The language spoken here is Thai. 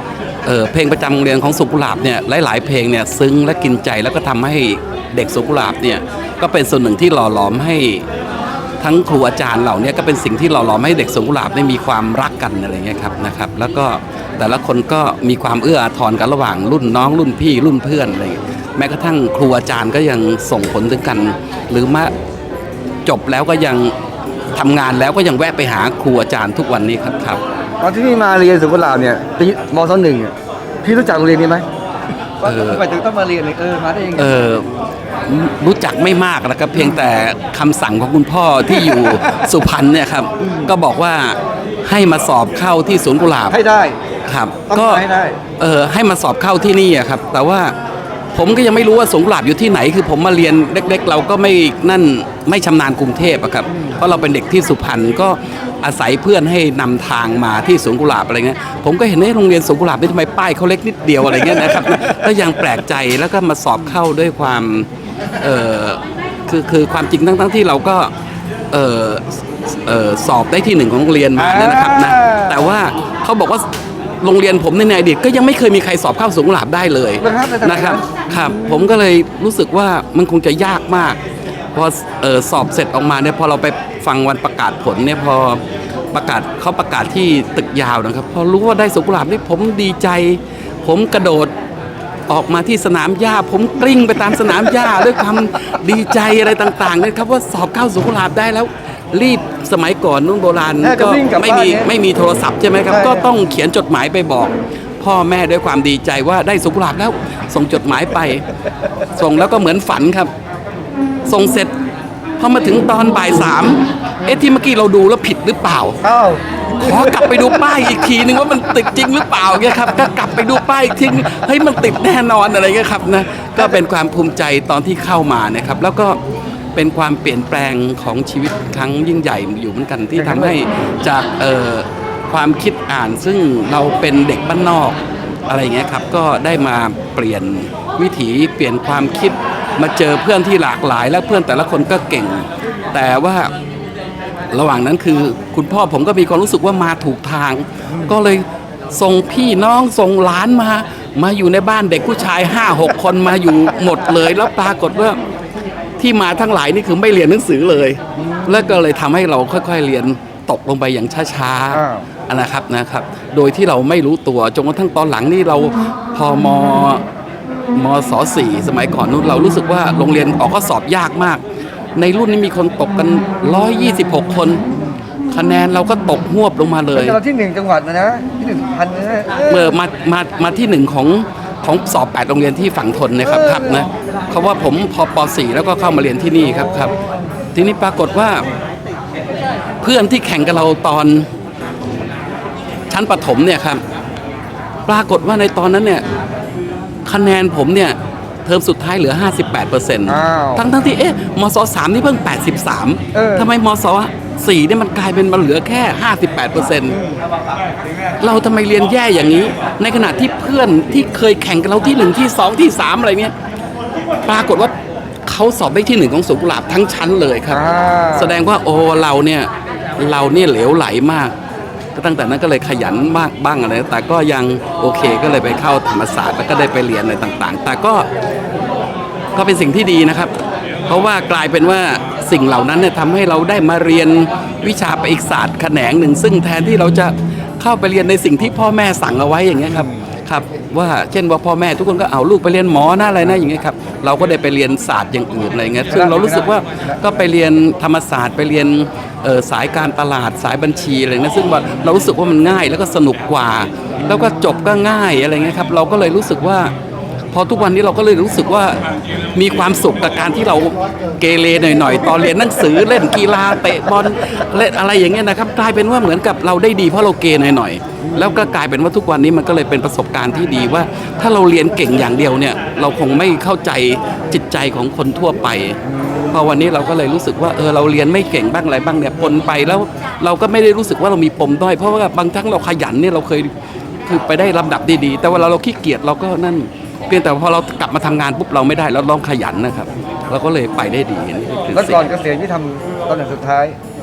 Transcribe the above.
เเพลงประจำโรงเรียนของสวนกุหลาบเนี่ยหลาย ๆ เพลงเนี่ยซึ้งและกินใจแล้วก็ทำให้เด็กสวนกุหลาบเนี่ยก็เป็นส่วนหนึ่งที่หล่อหลอมให้ทั้งครูอาจารย์เหล่านี้ก็เป็นสิ่งที่หล่อหลอมให้เด็กสวนกุหลาบได้มีความรักกันอะไรเงี้ยครับนะครับ แล้วก็ แต่ละคนก็มีความเอื้ออาทรกันระหว่างรุ่นน้องรุ่นพี่รุ่นเพื่อนอะไรเงี้ยแม้กระทั่งครูอาจารย์ก็ยังส่งผลถึงกัน หรือมาจบแล้วก็ยังทำงานแล้วก็ยังแวะไปหาครูอาจารย์ทุกวันนี้ครับครับตอนที่พี่มาเรียนสุกุหลาบเนี่ยปีมศหนึ่งอะพี่รู้จักโรงเรียนนี้ไหมว่าเออทำไมถึงต้องมาเรียนเนี่ยเออมาได้ยังไงเออรู้จักไม่มากนะครับเพียงแต่คำสั่งของคุณพ่อที่อยู่สุพรรณเนี่ยครับ ก็บอกว่าให้มาสอบเข้าที่สวนกุหลาบให้ได้ ครับต้องก็ให้ได้ เออให้มาสอบเข้าที่นี่อะครับ แต่ว่าผมก็ยังไม่รู้ว่าสวนกุหลาบอยู่ที่ไหน คือผมมาเรียนเล็ก ๆ เราก็ไม่นั่นไม่ชำนาญกรุงเทพอะครับเพราะเราเป็นเด็กที่สุพรรณก็อาศัยเพื่อนให้นำทางมาที่สวนกุหลาบอะไรเงี้ยผมก็เห็นในโรงเรียนสวนกุหลาบนี่ทำไมป้ายเขาเล็กนิดเดียวอะไรเงี้ยนะครับ ก็ยังแปลกใจแล้วก็มาสอบเข้าด้วยความเออคือคือความจริงทั้งๆที่เราก็เออเออสอบได้ที่หนึ่งของโรงเรียนมาเนี่ยนะครับนะอ่าแต่ว่าเขาบอกว่า โรงเรียนผมในอดีตก็ยังไม่เคยมีใครสอบเข้าสวนกุหลาบได้เลยนะครับในสมัยนั้นนะครับครับ ผมก็เลยรู้สึกว่ามันคงจะยากมาก พอเออสอบเสร็จออกมาเนี่ยพอเราไปฟังวันประกาศผลเนี่ยพอประกาศเขาประกาศที่ตึกยาวนะครับ พอรู้ว่าได้สวนกุหลาบนี่ผมดีใจ ผมกระโดดออกมาที่สนามหญ้า ผมกลิ้งไปตามสนามหญ้าด้วยความดีใจอะไรต่างๆนะครับว่าสอบเข้าสวนกุหลาบได้แล้ว รีบสมัยก่อนนุ่นโบราณน่าจะก็วิ่งกลับไม่มีบ้านเนี่ยไม่มีโทรศัพท์ใช่ไหมครับ ใช่ก็ต้องเขียนจดหมายไปบอก พ่อแม่ด้วยความดีใจว่าได้สวนกุหลาบแล้วส่งจดหมายไป ส่งแล้วก็เหมือนฝันครับ ส่งเสร็จพอมาถึงตอนบ่ายสามเอ๊ะที่เมื่อกี้เราดูแล้วผิดหรือเปล่า อ้าว ขอกลับไปดูป้ายอีกทีนึงว่ามันติดจริงหรือเปล่าเงี้ยครับก็กลับไปดูป้ายอีกทีนึงเฮ้ยมันติดแน่นอนอะไรเงี้ยครับนะก็เป็นความภูมิใจตอนที่เข้ามานะครับ แล้วก็ เป็นความเปลี่ยนแปลงของชีวิตครั้งยิ่งใหญ่อยู่เหมือนกันที่ทำให้จากเอ่อความคิดอ่านซึ่งเราเป็นเด็กบ้านนอกอะไรเงี้ยครับก็ได้มาเปลี่ยนวิถีเปลี่ยนความคิดมาเจอเพื่อนที่หลากหลาย และเพื่อนแต่ละคนก็เก่ง แต่ว่าระหว่างนั้นคือคุณพ่อผมก็มีความรู้สึกว่ามาถูกทาง ก็เลยส่งพี่น้องส่งหลานมา มาอยู่ในบ้านเด็กผู้ชาย5้าหกคนมาอยู่หมดเลย แล้วปรากฏว่า ที่มาทั้งหลายนี่คือไม่เรียนหนังสือเลย แล้วก็เลยทำให้เราค่อยๆเรียนตกลงไปอย่างช้าอ้าวๆนะครับนะครับ โดยที่เราไม่รู้ตัวจนกระทั่งตอนหลังนี่เราพอมมศสี่สมัยก่อนนู้นเรารู้สึกว่าโรงเรียนออกข้อสอบยากมาก ในรุ่นนี้มีคนตกกัน 126 คน คะแนนเราก็ตกหวบลงมาเลยเป็นเราที่หนึ่งจังหวัดนะนะที่หนึ่งสุพรรณนะเมื่อมามามาที่หนึ่งของ ของสอบ 8 โรงเรียนที่ฝั่งทนนะครับเออครับนะเขาว่าผมพอป .4 แล้วก็เข้ามาเรียนที่นี่ครับครับ ทีนี้ปรากฏว่า เพื่อนที่แข่งกับเราตอนชั้นประถมเนี่ยครับ ปรากฏว่าในตอนนั้นเนี่ยคะแนนผมเนี่ยเทอมสุดท้ายเหลือ 58เปอร์เซ็นต์อ้าวทั้งทั้งที่เอ๊ะมศสามนี่เพิ่งเออ83ทำไมมศ สี่เนี่ยมันกลายเป็นมันเหลือแค่ 58เปอร์เซ็นต์เราทำไมเรียนแย่อย่างนี้ ในขณะที่เพื่อนที่เคยแข่งกับเราที่หนึ่งที่สองที่สามอะไรเนี่ยปรากฏว่าเขาสอบได้ที่หนึ่งของสวนกุหลาบทั้งชั้นเลยครับอ่าแสดงว่าโอ้เราเนี่ยเราเนี่ยเหลวไหลมาก ก็ตั้งแต่นั้นก็เลยขยันมากบ้างอะไร แต่ก็ยังโอเคก็เลยไปเข้าธรรมศาสตร์แล้วก็ได้ไปเรียนอะไรต่างๆ แต่ก็ก็เป็นสิ่งที่ดีนะครับ เพราะว่ากลายเป็นว่า สิ่งเหล่านั้นเนี่ยทำให้เราได้มาเรียนวิชาไปอีกศาสตร์แขนงหนึ่ง ซึ่งแทนที่เราจะเข้าไปเรียนในสิ่งที่พ่อแม่สั่งเอาไว้อย่างเงี้ยครับครับว่าเช่นว่าพ่อแม่ทุกคนก็เอาลูกไปเรียนหมอหนะอะไรนะอย่างเงี้ยครับเราก็ได้ไปเรียนศาสตร์อย่างอื่นอะไรเงี้ยซึ่งเรารู้สึกว่าก็ไปเรียนธรรมศาสตร์ไปเรียนสายการตลาดสายบัญชีอะไรนะซึ่งว่าเรารู้สึกว่ามันง่ายแล้วก็สนุกกว่า แล้วก็จบก็ง่ายอะไรเงี้ยครับเราก็เลยรู้สึกว่า พอทุกวันนี้เราก็เลยรู้สึกว่ามีความสุขกับการที่เราเกเรหน่อยๆ ตอนเรียนหนังสือเล่นกีฬาเตะบอลเล่นอะไรอย่างเงี้ยนะครับกลายเป็นว่าเหมือนกับเราได้ดีเพราะเราเกเรหน่อยๆแล้วก็กลายเป็นว่าทุกวันนี้มันก็เลยเป็นประสบการณ์ที่ดีว่า ถ้าเราเรียนเก่งอย่างเดียวเนี่ยเราคงไม่เข้าใจจิตใจของคนทั่วไปพอวันนี้เราก็เลยรู้สึกว่าเออเราเรียนไม่เก่งบ้างอะไรบ้างเนี่ยปนไปแล้วเราก็ไม่ได้รู้สึกว่าเรามีปมด้อยเพราะว่าบางครั้งเราขยันเนี่ยเราเคยคือไปได้ลำดับดีๆ แต่เวลาเราขี้เกียจเราก็นั่น พียงแต่พอเรากลับมาทำงานปุ๊บเราไม่ได้เราต้องขยันนะครับเราก็เลยไปได้ดีนี่คือแล้วสิ่ก่อนงเกษียณที่ทำตอนไหนสุดท้าย